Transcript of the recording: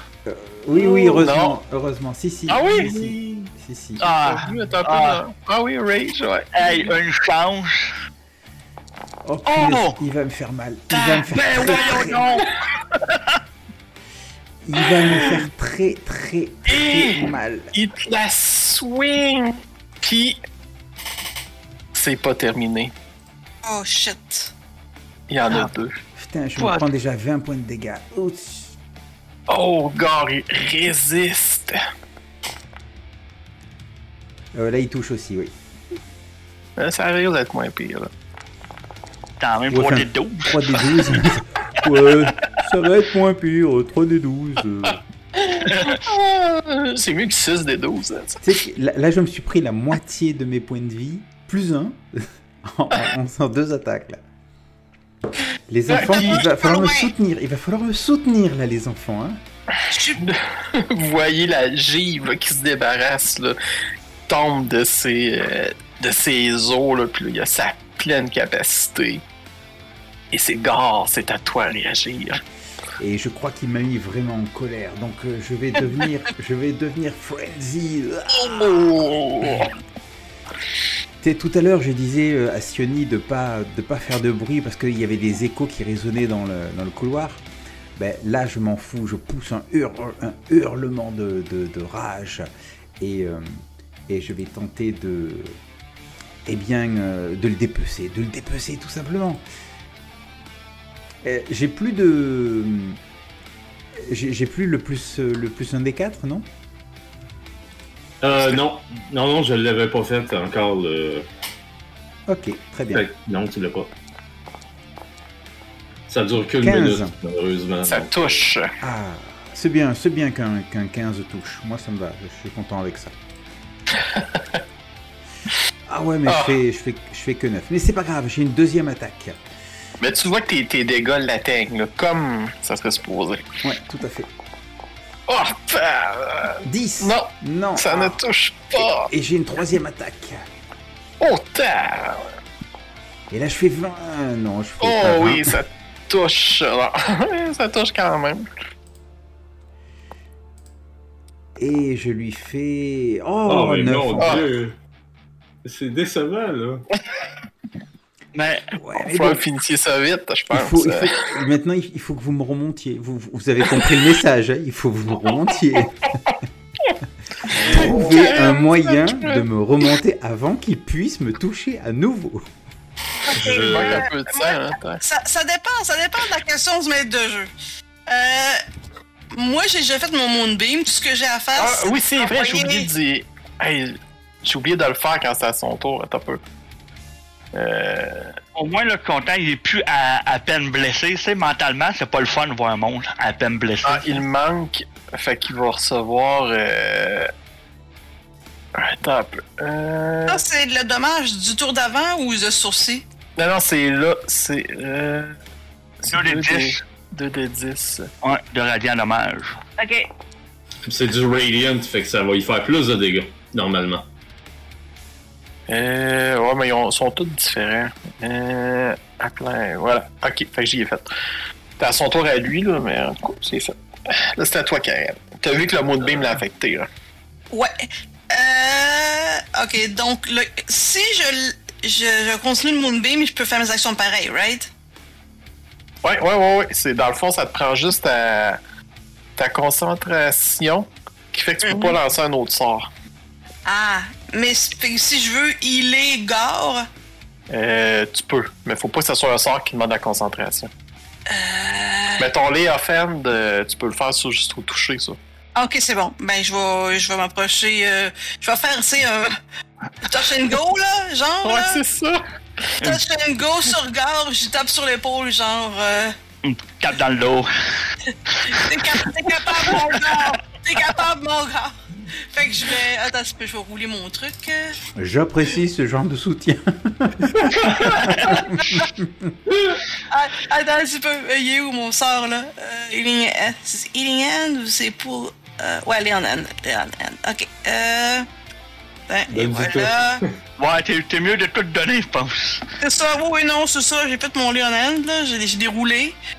Oui, oui, Non. heureusement, heureusement. Si, si. Ah oui? si, si, si, si. Ah, Revenu, attends un peu, Ah. là. ah oui, Rage, ouais. Euh, hey, une chance. Oh, punaise, Oh! il va me faire mal. Il va me faire Ben très, voyons très- donc! Il va me faire très, très, très Eh. mal. il te la swing, puis c'est pas terminé. Oh shit. Il y en a Ah. deux. Putain, je me What? prends déjà 20 points de dégâts. Ouch. Oh, gars, il résiste. Euh, là, il touche aussi, oui. Euh, Ça arrive d'être moins pire. Là. Quand même, Ouais, 3 d enfin, 12. 3 des 12. ouais, ça va être moins pire. 3 des 12. euh. Ah, c'est mieux que 6 des 12. hein, ça. Tu sais que là, là, je me suis pris la moitié de mes points de vie, plus un, en, en- en deux attaques. Là. Les enfants, qui- il va falloir me Ouais. soutenir. Il va falloir me soutenir, là, les enfants. Hein. Je suis Vous voyez la givre qui se débarrasse, là, tombe de ses, euh, de ses os, là, puis là, il a sa pleine capacité. Et c'est gars, c'est à toi de réagir. Et je crois qu'il m'a mis vraiment en colère. Donc, euh, je vais devenir, je vais devenir frenzy. Oh! Tu sais, tout à l'heure, je disais euh, à Sioni de pas de pas faire de bruit parce qu'il y avait des échos qui résonnaient dans le, dans le couloir. Ben, là, je m'en fous, je pousse un, hurle- un hurlement de, de- de rage et, euh, et je vais tenter de eh bien euh, de le dépecer, de le dépecer tout simplement. Euh, j'ai plus de j'ai j'ai plus le plus euh, le plus un des quatre, non Euh, non. Non, non, je l'avais pas fait encore le. Ok, très bien. Fait que non, tu l'as pas. Ça dure qu'une 15. minute, malheureusement. Ça Donc, touche. Ah, c'est bien, c'est bien qu'un qu'un 15 touche. Moi, ça me va, je suis content avec ça. ah ouais, mais Ah. Je, fais, je, fais, je fais que 9. Mais c'est pas grave, j'ai une deuxième attaque. Mais tu vois que tes, tes dégâts l'atteignent, là, comme ça serait supposé. Ouais, tout à fait. Oh, pah! 10 Non, Non ça ne Ah. touche pas. Et j'ai une troisième attaque. Oh, ta! Et là, je fais 20. Non, je fais pas Oh 20. oui, ça touche. ça touche quand même. Et je lui fais. Oh, Oh, mais 9. mon Ah. dieu! C'est décevant, là. Mais Ouais, mais Faut bon, que vous finissiez ça vite, je il pense. Euh, faut, il faut- maintenant, il il faut que vous me remontiez. Vous, vous avez compris le message, hein, il faut que vous me remontiez. trouver un moyen de me remonter avant qu'il puisse me toucher à nouveau. Il manque Je... un peu de sang, hein, attends. Ça, ça dépend, ça dépend de la question du maître de jeu. Euh, moi, j'ai déjà fait mon Moonbeam. Tout ce que j'ai à faire, Ah c'est oui, c'est vrai, j'ai envoyer- oublié de dire. Hey, j'ai oublié de le faire quand c'est à son tour. Attends un peu. Euh, au moins, le content, il est plus à, à peine blessé. C'est mentalement, c'est pas le fun de voir un monstre à peine blessé. ah, il manque, fait qu'il va recevoir. Euh... Attends un peu. Euh... ça, c'est le dommage du tour d'avant ou le sourcil. Non, non, c'est là. C'est. Euh... c'est 2 des deux 10 2 des 10. ouais, de radiant dommage. OK. C'est du Radiant, fait que ça va y faire plus de dégâts, normalement. Euh, ouais, mais ils ont- sont tous différents. Euh, à plein, voilà. Ok, fait que j'y ai fait. T'as son tour à lui, là, mais en tout cas, c'est fait. Là, c'est à toi, Karen. T'as vu que le mot de beam l'a affecté, là. Ouais. Euh, OK, donc, le- si je, l- je, je continue le Moonbeam, je peux faire mes actions pareilles, right? Ouais, ouais, ouais, ouais. C'est, dans le fond, ça te prend juste ta, ta concentration qui fait que tu peux Mhm. pas lancer un autre sort. Ah, mais c- fait que si je veux, il est gore. Euh, tu peux, mais faut pas que ce soit un sort qui demande la concentration. Euh. Mais ton lay offend, euh, tu peux le faire sur, juste au toucher, ça. OK, c'est bon. Ben, je vais, je vais m'approcher. euh, je vais faire, c'est un touch and go, là, genre. Ouais, là. c'est ça! Touch and go sur gore, je tape sur l'épaule, genre. euh, Une tape dans le dos. T'es cap- t'es capable, mon gars! T'es capable, mon gars! Fait que je vais. Attends, un peu, je vais rouler mon truc. euh. J'apprécie ce genre de soutien. Ah, attends, un petit peu. Euh, Il est où mon sort, là? Euh, healing Hand. C'est Healing Hand ou c'est pour. euh, Ouais, Leon Hand. Leon Hand. Ok. Euh. ben, et Donne-y voilà. Ouais, t'es t'es mieux de tout donner, je pense. C'est ça, oui, oui, non, c'est ça. J'ai fait mon Leon Hand, là. J'ai j'ai déroulé.